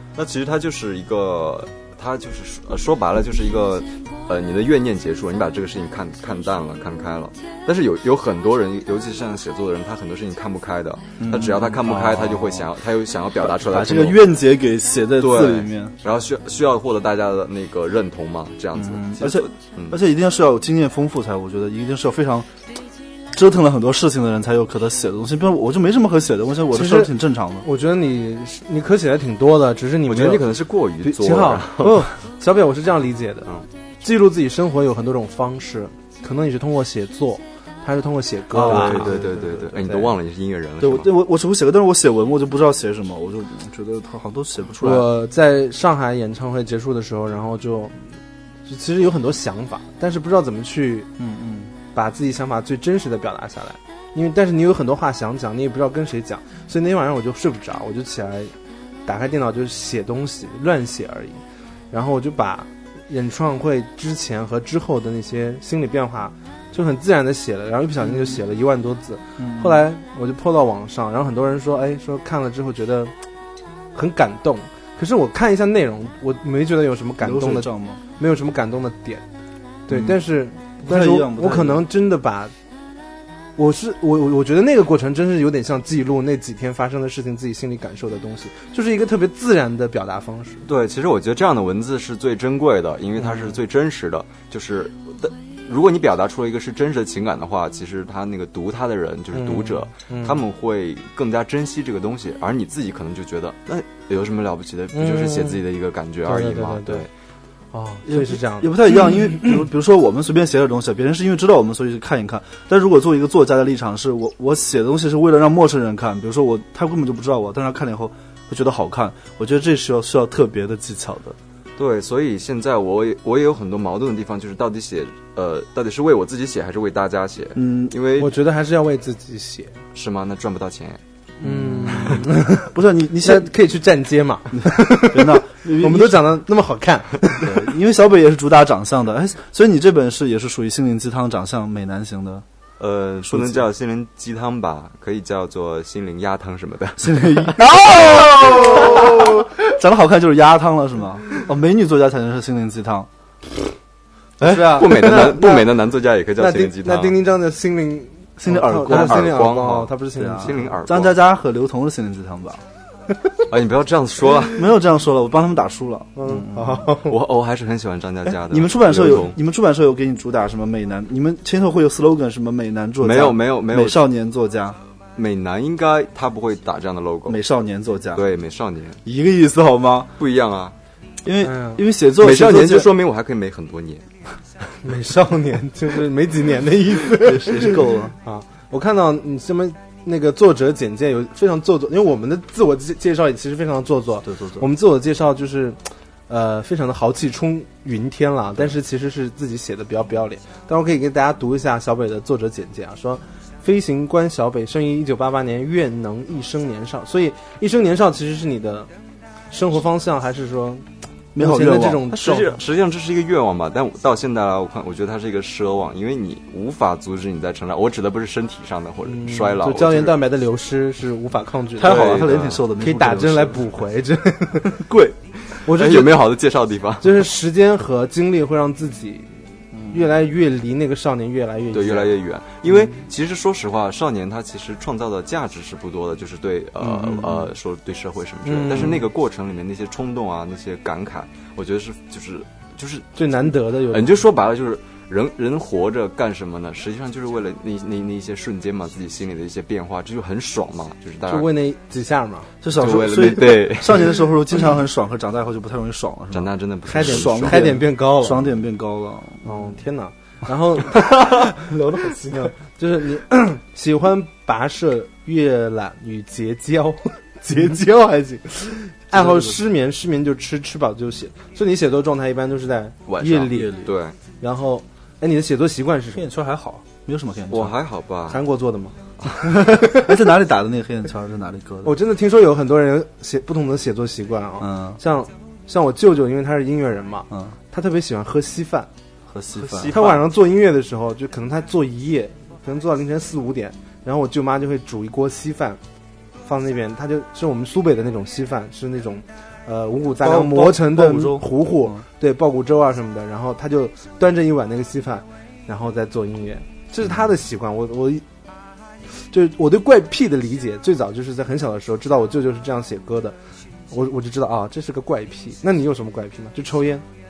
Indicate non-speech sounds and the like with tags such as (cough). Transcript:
那其实它就是一个，它就是说、呃、说白了就是一个，呃，你的怨念结束了，你把这个事情看看淡了，看开了。但是有有很多人，尤其是像写作的人，他很多事情看不开的。他只要他看不开，他就会想要，他又想要表达出来嗯哦把的这冲动。个愿解给写在字里面，然后需要需要获得大家的那个认同嘛，这样子。其实而且嗯而且一定是要有经验丰富才，我觉得一定是要非常折腾了很多事情的人才有可写的东西。不然我就没什么可写的，我觉得我的其事儿实挺正常的。我觉得你你可写的挺多的，只是你我没觉得有你可能是过于对作挺好了。。不，小北，我是这样理解的嗯，记录自己生活有很多种方式，可能你是通过写作，他是通过写歌啊来记对录的。对对对对，哎，你都忘了你是音乐人了，对，我是吗对我我只会写歌，但是我写文我就不知道写什么，我就觉得他好像都写不出来。我在上海演唱会结束的时候，然后就就其实有很多想法，但是不知道怎么去嗯嗯，把自己想法最真实的表达下来。因为但是你有很多话想讲，你也不知道跟谁讲，所以那天晚上我就睡不着，我就起来打开电脑就写东西，乱写而已。然后我就把演唱会之前和之后的那些心理变化就很自然的写了，然后一不小心就写了一万多字。嗯后来我就 po 到网上，然后很多人说，哎，说看了之后觉得嘖很感动。可是我看一下内容，我没觉得有什么感动流水的账吗？没有什么感动的点，对，嗯但是不但太是一我样不太我可一样能真的把，我是我我我觉得那个过程真是有点像记录那几天发生的事情，自己心里感受的东西，就是一个特别自然的表达方式。对，其实我觉得这样的文字是最珍贵的，因为它是最真实的。就是，但如果你表达出了一个是真实的情感的话，其实他那个读它的人，就是读者，嗯他们会更加珍惜这个东西，而你自己可能就觉得那有什么了不起的，不就是写自己的一个感觉而已嘛嗯？对对对对哦，也所不以是这样也的，不太一样，因为比如比如说我们随便写点东西，别人是因为知道我们所以去看一看。但如果作为一个作家的立场，是我我写的东西是为了让陌生人看，比如说我他根本就不知道我，但是他看了以后会觉得好看，我觉得这是要需要特别的技巧的。对，所以现在我也我也有很多矛盾的地方，就是到底写呃，到底是为我自己写还是为大家写？嗯，因为我觉得还是要为自己写，是吗？那赚不到钱。嗯，不是啊你你现写在可以去站街嘛，别 (laughs) 闹，我们都长得那么好看，对因为小北也是主打长相的，哎，所以你这本是也是属于心灵鸡汤长相美男型 (laughs) 的呃，不能叫心灵鸡汤吧，可以叫做心灵鸭汤什么的。心灵哦， (laughs) 长得好看就是鸭汤了是吗？哦，美女作家才能是心灵鸡汤。是啊哎不美的男不美的的男作家也可以叫那心灵鸡丁汤。啊那丁丁张的心灵心灵耳哦光他他心灵耳耳光光哦哦，他不是心灵对啊鸡心灵耳张光佳佳和刘同是心灵鸡汤吧？啊，你不要这样说了，没有这样说了，我帮他们打输了。汤，嗯，好，我我还是很喜欢张嘉哎佳的。你们出版社刘有同你们出版社有给你主打什么美男？你们前头会有 slogan 什么美男作家？没有没有没有美少年作家，美男应该他不会打这样的 logo，美少年作家，，对美少年一个意思好吗？不一样啊，因为、哎呀因为写作美少年就写作说明我还可以美很多年。 (laughs) 美少年就是没几年的意思。界也 (laughs) 是也是够了。 (laughs) 啊，我看到你什么那个作者简介有非常做作，因为我们的自我介介绍也其实非常做作。对对对我们自我介绍就是，呃，非常的豪气冲云天啦，但是其实是自己写的比较不要脸。但我可以给大家读一下小北的作者简介啊，说。飞行官小北生于一九八八年，愿能一生年少。所以，一生年少其实是你的生活方向，还是说美好目前愿的望这种实状际态实际上这是一个愿望吧，但我到现在来我看，我觉得它是一个奢望，因为你无法阻止你在成长。我指的不是身体上的或者衰老，嗯就我胶原指的蛋白的流失是无法抗拒的，太好了，对他的脸挺瘦的，没可以空打这种针来事补回。 (laughs) 这，贵。我哎是有没有好的介绍的地方？就是时间和精力会让自己越来越离那个少年越来越嗯对，远越来越远。因为其实说实话，少年他其实创造的价值是不多的，就是对呃、呃说对社会什么之类的。嗯但是那个过程里面那些冲动啊，那些感慨，我觉得是就是就是，最难得的有呃你就说白了就是人人活着干什么呢？实际上就是为了那那那一些瞬间嘛，自己心里的一些变化，这就很爽嘛，就是大家就问那几下嘛，就小时就为候，了所以那对 (laughs) 上学的时候经常很爽，可长大以后就不太容易爽了，是 (laughs) 长吧？大真的不是开点爽开点变高了，爽点变高了，嗯哦天哪！然后 (laughs) 聊的好奇妙，就是你喜欢跋涉、阅览与结交， (laughs) 结嗯交还行。爱好失眠，失眠就吃，吃饱就写。所以你写作状态一般都是在晚夜上里。对然后，哎，你的写作习惯是什黑么眼？圈还好，没有什么黑眼我圈。还好吧，韩国做的吗？哎，在哪里打的那个黑眼圈？在哪里割的？我真的听说有很多人有写不同的写作习惯啊、嗯像像我舅舅，因为他是音乐人嘛，嗯，他特别喜欢喝稀饭。和稀和饭稀。他晚上做音乐的时候，就可能他做一夜，可能做到凌晨四五点，然后我舅妈就会煮一锅稀饭，放那边，他就是我们苏北的那种稀饭，是那种，呃，五谷杂包粮磨成包的谷粥糊糊，嗯对，爆谷粥啊什么的，然后他就端着一碗那个稀饭，然后再做音乐，这是他的习惯。我我，就是我对怪癖的理解，最早就是在很小的时候知道我舅舅是这样写歌的，我我就知道啊，这是个怪癖。那你有什么怪癖吗？就抽烟，